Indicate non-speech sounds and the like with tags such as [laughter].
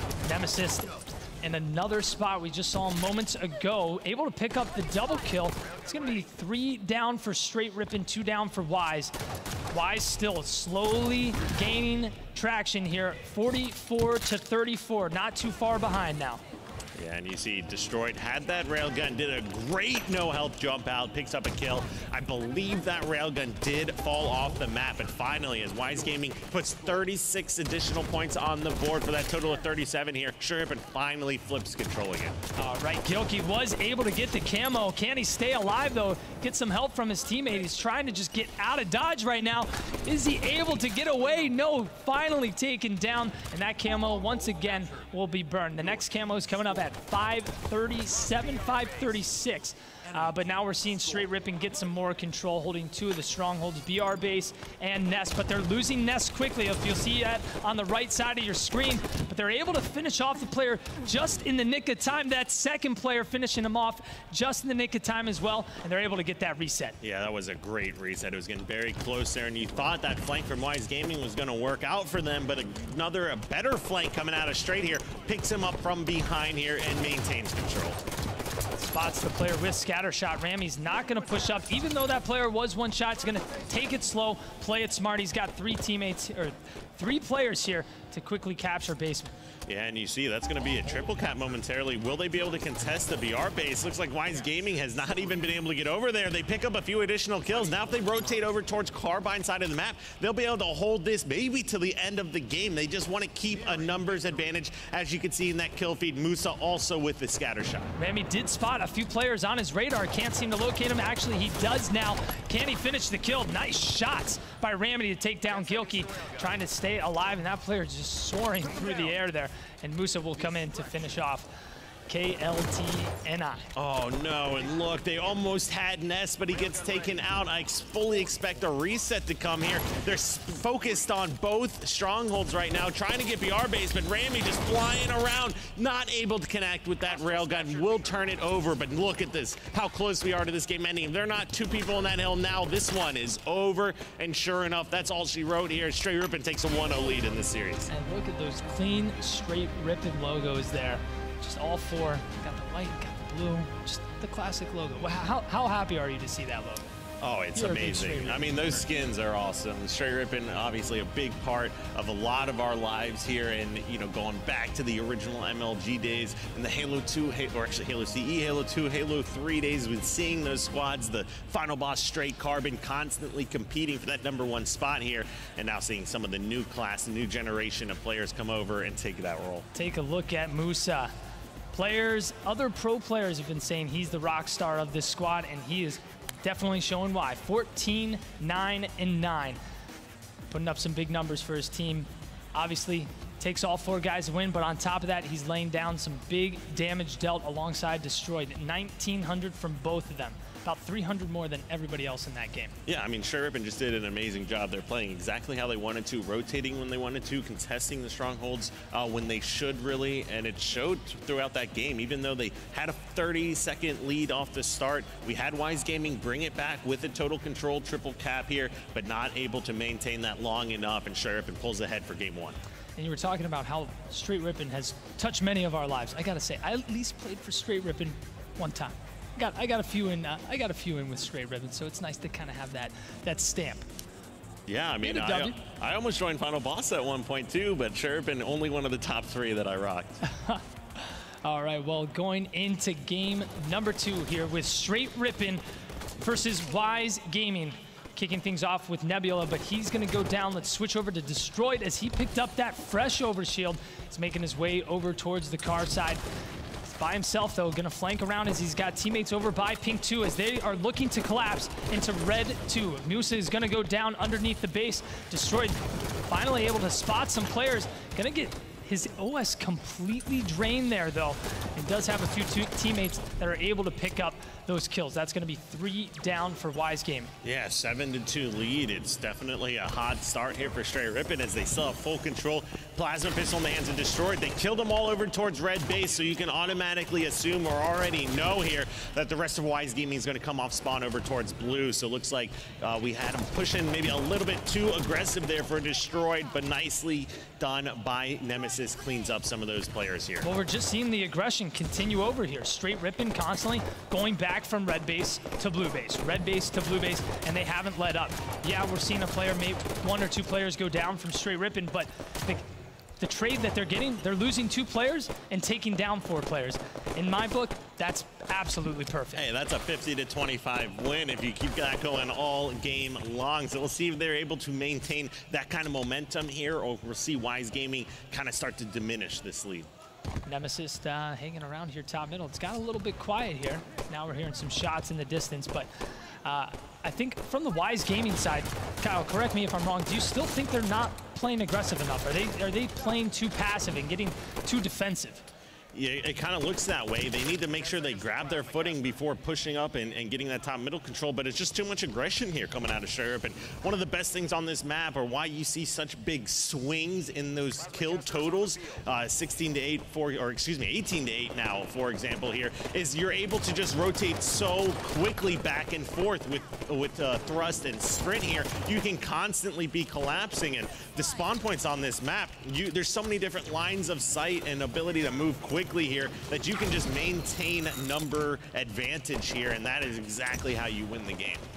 Nemesis in another spot we just saw moments ago, able to pick up the double kill. It's going to be three down for Straight Rippin, two down for Wise. Wise still slowly gaining traction here, 44 to 34, not too far behind now. Yeah, and you see Destroyed had that railgun, did a great no-help jump out, picks up a kill. I believe that railgun did fall off the map, but finally, as Wise Gaming puts 36 additional points on the board for that total of 37 here, Sherp and finally flips control again. All right, Gilkey was able to get the camo. Can he stay alive, though? Get some help from his teammate. He's trying to just get out of dodge right now. Is he able to get away? No, finally taken down, and that camo, once again, will be burned. The next camo is coming up at at 537, 536. Uh, but now we're seeing Straight Rippin get some more control, holding two of the strongholds, BR base and Nest. But they're losing Nest quickly. If you'll see that on the right side of your screen. But they're able to finish off the player just in the nick of time. That second player finishing him off just in the nick of time as well. And they're able to get that reset. Yeah, that was a great reset. It was getting very close there. And you thought that flank from Wise Gaming was going to work out for them. But another, a better flank coming out of Straight here. Picks him up from behind here and maintains control. Spots the player with scatter shot. Ramy's not going to push up, even though that player was one shot. He's going to take it slow, play it smart. He's got three teammates, or three players here to quickly capture basement. Yeah, and you see that's going to be a triple cap momentarily. Will they be able to contest the BR base? Looks like Wise Gaming has not even been able to get over there. They pick up a few additional kills. Now if they rotate over towards Carbine side of the map, they'll be able to hold this maybe to the end of the game. They just want to keep a numbers advantage, as you can see in that kill feed. Musa also with the scatter shot. Ramy did spot a few players on his radar. Can't seem to locate him. Actually, he does now. Can he finish the kill? Nice shots by Ramity to take down Gilkey, trying to stay alive, and that player just soaring through the air there and Musa will come in to finish off. KLTNI. Oh no, and look, they almost had Ness, but he gets taken out. I fully expect a reset to come here. They're focused on both strongholds right now, trying to get BR base, but Rami just flying around, not able to connect with that railgun. Will turn it over, but look at this, how close we are to this game ending. If they're not two people on that hill now, this one is over, and sure enough, that's all she wrote here. Straight Rippin takes a 1-0 lead in this series. And look at those clean, straight Rippin logos there just all four. Got the white, got the blue, just the classic logo. How, how happy are you to see that logo? Oh, it's You're amazing. I mean, those skins are awesome. Straight Rippin, obviously a big part of a lot of our lives here and, you know, going back to the original MLG days and the Halo 2, or actually Halo CE, Halo 2, Halo 3 days with seeing those squads, the final boss Straight Carbon constantly competing for that number one spot here and now seeing some of the new class, new generation of players come over and take that role. Take a look at Musa. Players, other pro players have been saying he's the rock star of this squad, and he is definitely showing why. 14, 9, and 9. Putting up some big numbers for his team. Obviously, takes all four guys to win, but on top of that, he's laying down some big damage dealt alongside Destroyed. 1,900 from both of them about 300 more than everybody else in that game. Yeah, I mean, Rippin just did an amazing job. They're playing exactly how they wanted to, rotating when they wanted to, contesting the strongholds uh, when they should really, and it showed throughout that game. Even though they had a 30-second lead off the start, we had Wise Gaming bring it back with a total control triple cap here, but not able to maintain that long enough, and Rippin pulls ahead for game one. And you were talking about how Straight Rippin has touched many of our lives. I gotta say, I at least played for Straight Rippin one time got I got a few in. Uh, I got a few in with straight Rippin, so it's nice to kind of have that that stamp. Yeah, I mean, I, I, almost joined Final Boss at one point too, but sure, been only one of the top three that I rocked. [laughs] All right, well, going into game number two here with Straight Rippin versus Wise Gaming. Kicking things off with Nebula, but he's going to go down. Let's switch over to Destroyed as he picked up that fresh overshield. He's making his way over towards the car side. By himself, though, gonna flank around as he's got teammates over by Pink 2 as they are looking to collapse into Red 2. Musa is gonna go down underneath the base, Destroyed, finally able to spot some players. Gonna get his OS completely drained there, though. He does have a few teammates that are able to pick up those kills. That's going to be three down for Wise Game. Yeah, seven to two lead. It's definitely a hot start here for Straight Rippin as they still have full control. Plasma pistol in the hands of Destroyed. They killed them all over towards red base, so you can automatically assume or already know here that the rest of Wise Gaming is going to come off spawn over towards blue. So it looks like uh, we had them pushing maybe a little bit too aggressive there for Destroyed, but nicely done by Nemesis. This cleans up some of those players here. Well, we're just seeing the aggression continue over here. Straight Rippin constantly going back from red base to blue base, red base to blue base, and they haven't let up. Yeah, we're seeing a player, maybe one or two players go down from straight Rippin, but the, the trade that they're getting, they're losing two players and taking down four players. In my book, that's absolutely perfect. Hey, that's a 50 to 25 win if you keep that going all game long. So we'll see if they're able to maintain that kind of momentum here, or we'll see Wise Gaming kind of start to diminish this lead. Nemesis uh, hanging around here top middle. It's got a little bit quiet here. Now we're hearing some shots in the distance, but uh, I think from the Wise Gaming side, Kyle, correct me if I'm wrong, do you still think they're not playing aggressive enough? Are they, are they playing too passive and getting too defensive? It kind of looks that way. They need to make sure they grab their footing before pushing up and, and, getting that top middle control, but it's just too much aggression here coming out of Sheriff. And one of the best things on this map are why you see such big swings in those kill totals, uh, 16 to 8, for, or excuse me, 18 to 8 now, for example, here, is you're able to just rotate so quickly back and forth with, with uh, thrust and sprint here. You can constantly be collapsing, and the spawn points on this map, you, there's so many different lines of sight and ability to move quickly quickly here that you can just maintain number advantage here, and that is exactly how you win the game.